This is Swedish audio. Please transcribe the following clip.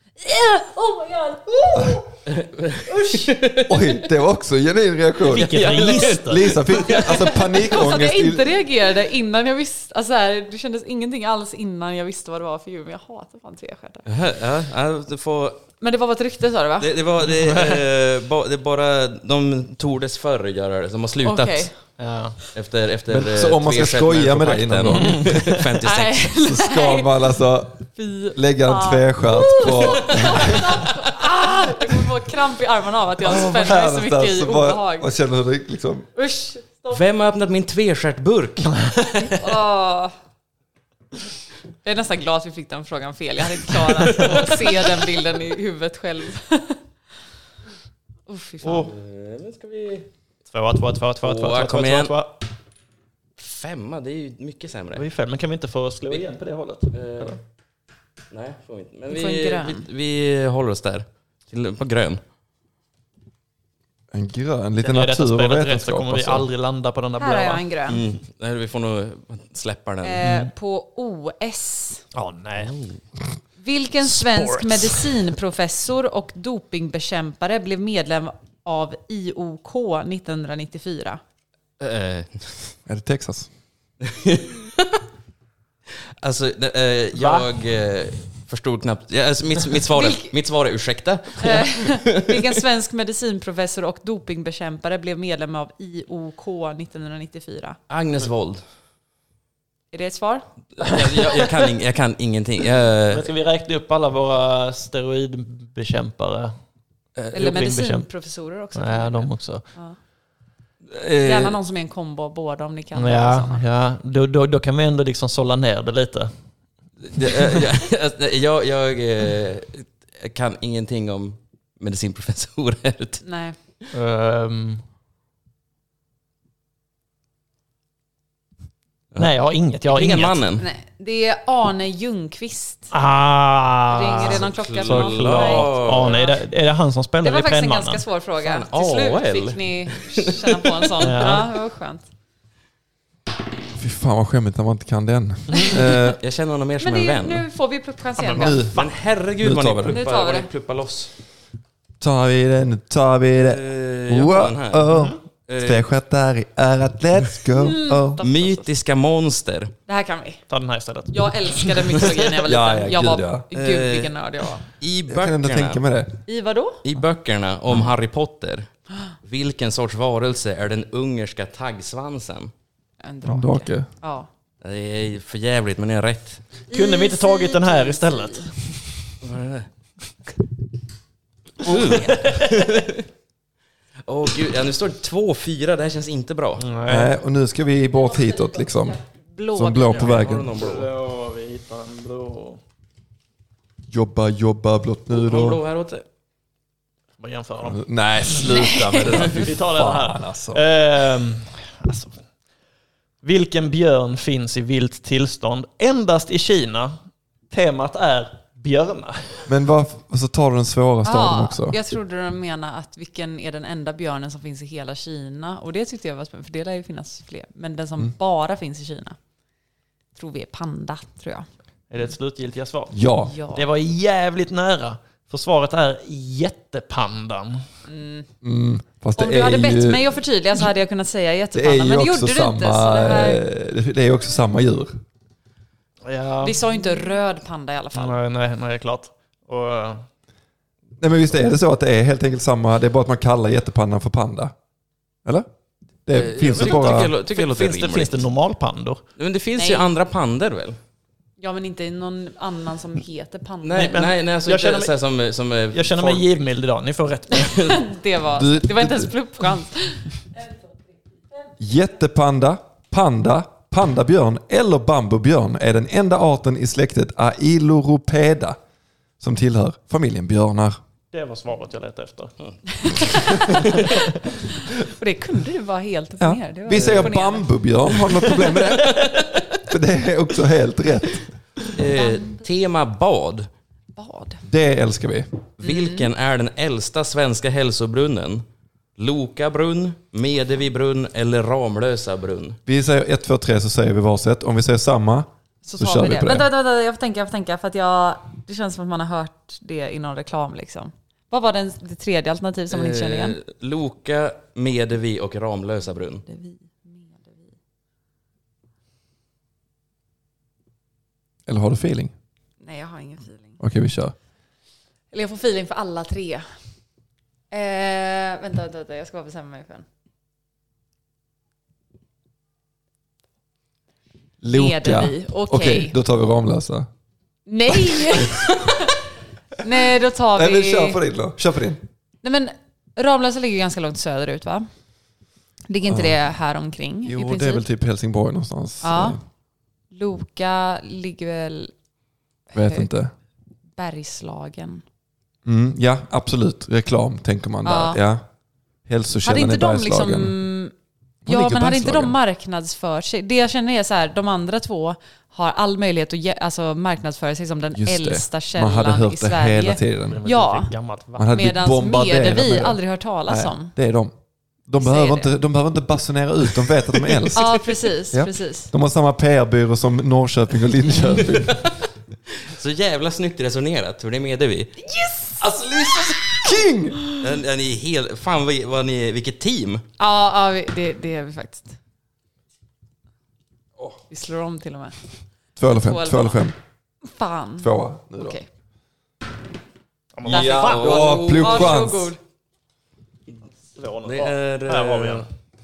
Oh my god! Oj, det var också en genuin reaktion. Vilket register! Lisa fick alltså, Alltså att panikångest. jag i- inte reagerade innan jag visste. Alltså så här, det kändes ingenting alls innan jag visste vad det var för djur, men jag hatar fan trestjärtar. Mm. Jaha, Ja, ja, du får, Men det var bara ett rykte sa du va? det, det, var, det, eh, ba, det är bara de tordes förr göra det, de har slutat Okej. Ja. efter, efter Men, eh, så om man ska tvestjärt skoja med dig människopakten. någon gång? 56. Nej, så ska man alltså fy. lägga en fan. tvestjärt på... Ah, jag kommer få kramp i armarna av att jag spänner mig så mycket i Alltså, bara- obehag. Man känner hur det liksom... Usch! Stopp. Vem har öppnat min tvestjärtburk? Åh. Jag är nästan glad att vi fick den frågan fel. Jag hade inte klarat att se den bilden i huvudet själv. Oh, fy fan. Oh. Nu ska vi... Tvåa, tvåa, tvåa, tvåa, tvåa, tvåa, tvåa, kom tvåa, igen. tvåa. Femma, det är ju mycket sämre. Det var ju fem, men kan vi inte få slå igen på det hållet? Eh, nej, får vi inte. Men Vi vi, får en grön. vi, vi håller oss där. Till, på grön. En grön, lite Gör detta natur och spelet rätt så vetenskap. kommer vi alltså. aldrig landa på den där Här har jag blåa. en grön. Mm. Nej, vi får nog släppa den. Eh, på OS. Ja, nej. Vilken svensk Sports. medicinprofessor och dopingbekämpare blev medlem av IOK 1994? Eh, Är det Texas? alltså, det- eh, jag eh, förstod knappt. Ja, alltså, mitt, mitt, svar Vilk- är, mitt svar är ursäkta. Eh, Vilken svensk medicinprofessor och dopingbekämpare blev medlem av IOK 1994? Agnes Wold. Är det ett svar? Jag, jag, jag, kan, ing- jag kan ingenting. Eh, Men ska vi räkna upp alla våra steroidbekämpare? Eller dopingbekämp- medicinprofessorer också? Nej, de också. eh, Gärna någon som är en kombo av båda om ni kan. Ja, ja. Då, då, då kan vi ändå liksom sålla ner det lite. Eh, jag jag, jag eh, kan ingenting om medicinprofessorer. Nej. Ehm. Nej, jag har inget. Jag har Ingen inget. mannen. Nej. Det är Arne Ljungqvist. Ah! Ringer det någon klocka? eller någon- Såklart. Ja, nej, är, det, är det han som Det spelar var i faktiskt en Pennmannen? ganska svår fråga. Fan, Till slut AOL. fick ni känna på en sån. Ja. Ja, det var skönt. Fy fan vad skämmigt när man inte kan den. Eh, Jag känner honom mer som Men det, är- en vän. nu får vi pluppchans igen. nu Men herregud Nu vad tar vi det. ni Nu tar vi pluppar, vad det. ni pluppar loss. tar vi det, nu tar vi det. Eh, Uh, Wow, Mm. Tvestjärtar i örat, let's Mm. go. Oh. Mytiska monster. Det här kan vi. Ta den här istället. Jag älskade mytologi när jag var liten. Ja, ja, jag gud, var, ja. gud Eh. vilken nörd jag var. I Jag kan ändå tänka mig böckerna, det. I vadå? I böckerna om Harry Potter. Vilken sorts varelse är den ungerska taggsvansen? En En drake. Ja. Det är för jävligt men jag är rätt. Kunde vi inte tagit den här istället? Vad är det? Åh gud, ja, nu står det 2-4. Det här känns inte bra. Nej, Eh, och nu ska vi bort hitåt liksom. Blå. Som blå på Har du vägen. någon blå? Blå, vita, blå. Jobba, jobba blått nu Har du då. blå här åt dig? Bara jämföra dem. Nej, sluta med det där. Fy Vi tar den fan här. alltså. Ehm, alltså. Vilken björn finns i vilt tillstånd endast i Kina? Temat är björnar. Men varför så tar du den svåra staden Ja, också? jag trodde de menade att vilken är den enda björnen som finns i hela Kina. Och det tyckte jag var spännande, för det lär ju finnas fler. Men den som Mm. bara finns i Kina tror vi är panda, tror jag. Är det ett slutgiltiga svar? Ja. Ja. Det var jävligt nära. För svaret är jättepandan. Fast det Om du hade är bett ju... mig att förtydliga så hade jag kunnat säga Det är jättepanda, ju men det också gjorde du samma... inte. Så det, här, eh, Det är ju också samma djur. Ja. vi sa ju inte röd panda i alla fall. Nej, nej, nej, klart. Och, eh, Nej men visst är det så att det är helt enkelt samma, det är bara att man kallar jättepandan för panda? Eller? Det finns det Eh, Jag tycker, bara... jag, tycker jag låter finns, det, rimligt. finns det normalpandor? Men det finns Nej. ju andra pandor väl? Ja, men inte någon annan som heter panda. Nej, men nej, nej alltså jag inte känner mig- så här som, som eh, Jag känner mig folk- givmild idag, ni får rätt. Det var, Du- det var inte ens pluppchans. Jättepanda, panda, pandabjörn eller bambubjörn är den enda arten i släktet Ailuropeda som tillhör familjen björnar. Det var svaret jag letade efter. Och det kunde du vara helt upp och Ja. ner. Det var Vi säger imponerande. bambubjörn, har du något problem med det? För det är också helt rätt. Eh, tema Mm. bad. Bad. Det älskar vi. Vilken är den äldsta svenska hälsobrunnen? Loka brunn, Medevi brunn eller Ramlösa brunn? Vi säger ett, två, tre så säger vi varsitt. Om vi säger samma så, Så, tar kör vi vi det. på det. Vänta, vänta, vänta, jag får tänka, jag får tänka. För att jag, det känns som att man har hört det i någon reklam liksom. Vad var den, det tredje alternativet som man inte känner Eh, igen? Loka, Medevi och Ramlösa brunn. Eller har du feeling? Nej, jag har ingen feeling. Okej, vi kör. Eller jag får feeling för alla tre. Eh, vänta, vänta, vänta, jag ska bara bestämma mig för en. Loka. Medevi, okej. då tar vi Ramlösa. Nej! Nej, då tar Nej, vi... men kör på din då. Kör på din. Nej men Ramlösa ligger ju ganska långt söderut va? Ligger inte det här omkring i Jo, princip? det är väl typ Helsingborg någonstans. Ja. Loka ligger väl Vet inte. Bergslagen. Mm, ja, absolut. Reklam tänker man där. Ja. Ja. Hade Hälsokällan inte i de Bergslagen. liksom... Var Ja, ligger men hade inte de Bergslagen? marknadsfört sig? Det jag känner är så här, de andra två har all möjlighet att ge, alltså, marknadsföra sig som den Just det. äldsta Man källan hade i hört det Sverige. hela tiden. Ja. Gammalt vatten. Man hade blivit Medan bombarderad Medevi med det. aldrig hört talas Nej, om. det är de. De Säger behöver, det. inte, de behöver inte basunera ut, de vet att de är äldst. Ja, precis. Ja. precis. De har samma PR-byrå som Norrköping och Mm. Linköping. Så jävla snyggt resonerat, hur det medger vi. Yes! Alltså lyssna så... King! Ja, ja, Ni är helt... Fan vad, vad ni är, vilket team! Ja, ja vi- det, det är vi faktiskt. Vi slår om till och med. Två eller fem, Två eller två eller fem. Fan. Tvåa nu då. Okej. Ja, Åh, pluggchans. Varsågod. Lån. Det är... Här har vi eh, den.